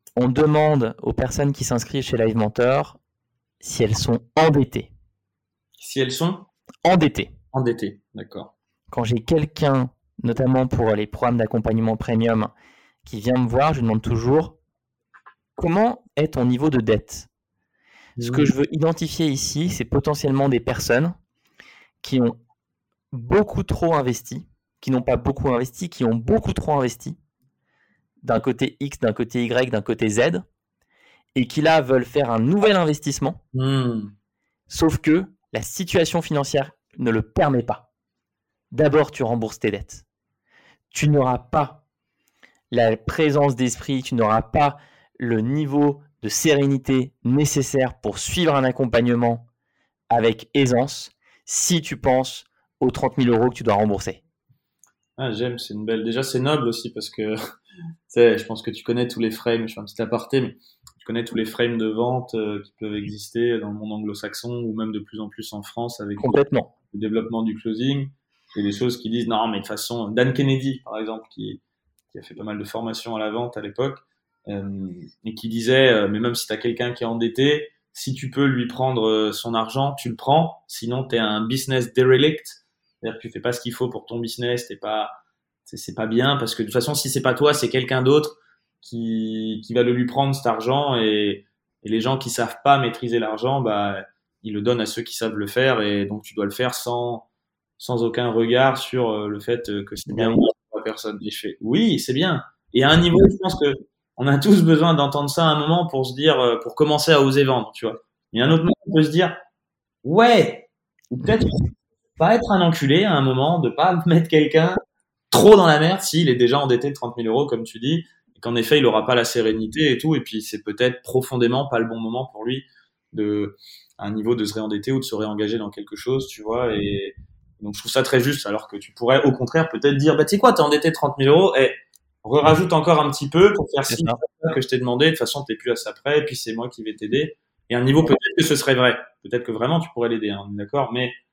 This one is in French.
On demande aux personnes qui s'inscrivent chez Live Mentor si elles sont endettées. Si elles sont endettées. Endettées, d'accord. Quand j'ai quelqu'un, notamment pour les programmes d'accompagnement premium, qui vient me voir, je demande toujours comment est ton niveau de dette? Ce que mmh. je veux identifier ici, c'est potentiellement des personnes qui ont beaucoup trop investi, qui n'ont pas beaucoup investi, qui ont beaucoup trop investi, d'un côté X, d'un côté Y, d'un côté Z, et qui là veulent faire un nouvel investissement, mmh. sauf que la situation financière ne le permet pas. D'abord, tu rembourses tes dettes. Tu n'auras pas la présence d'esprit, tu n'auras pas le niveau de sérénité nécessaire pour suivre un accompagnement avec aisance si tu penses aux 30 000 euros que tu dois rembourser. Ah, j'aime, c'est une belle. Déjà, c'est noble aussi parce que je pense que tu connais tous les frames. Je fais un petit aparté, mais connais tous les frames de vente euh, qui peuvent exister dans le monde anglo-saxon ou même de plus en plus en France avec Complètement. le développement du closing. Et des choses qui disent non, mais de toute façon, Dan Kennedy, par exemple, qui, qui a fait pas mal de formations à la vente à l'époque, euh, et qui disait, euh, mais même si tu as quelqu'un qui est endetté, si tu peux lui prendre euh, son argent, tu le prends, sinon tu es un business derelict, c'est-à-dire que tu fais pas ce qu'il faut pour ton business, t'es pas, c'est pas bien, parce que de toute façon, si c'est pas toi, c'est quelqu'un d'autre qui, qui va le lui prendre cet argent, et, et les gens qui savent pas maîtriser l'argent, bah, ils le donnent à ceux qui savent le faire, et donc tu dois le faire sans, sans aucun regard sur le fait que c'est bien personne. Et je fais, oui, c'est bien. Et à un niveau, je pense que on a tous besoin d'entendre ça à un moment pour se dire, euh, pour commencer à oser vendre, tu vois. Et à un autre moment, on peut se dire, ouais, ou peut-être pas être un enculé à un moment, de pas mettre quelqu'un trop dans la merde s'il est déjà endetté de 30 000 euros, comme tu dis, qu'en effet, il aura pas la sérénité et tout, et puis c'est peut-être profondément pas le bon moment pour lui de, à un niveau de se réendetter ou de se réengager dans quelque chose, tu vois, et, donc je trouve ça très juste, alors que tu pourrais au contraire peut-être dire, bah tu sais quoi, t'es endetté 30 000 euros, et rajoute encore un petit peu pour faire ci que je t'ai demandé, de toute façon t'es plus à ça près, et puis c'est moi qui vais t'aider. Et à un niveau peut-être que ce serait vrai, peut-être que vraiment tu pourrais l'aider, hein, d'accord, mais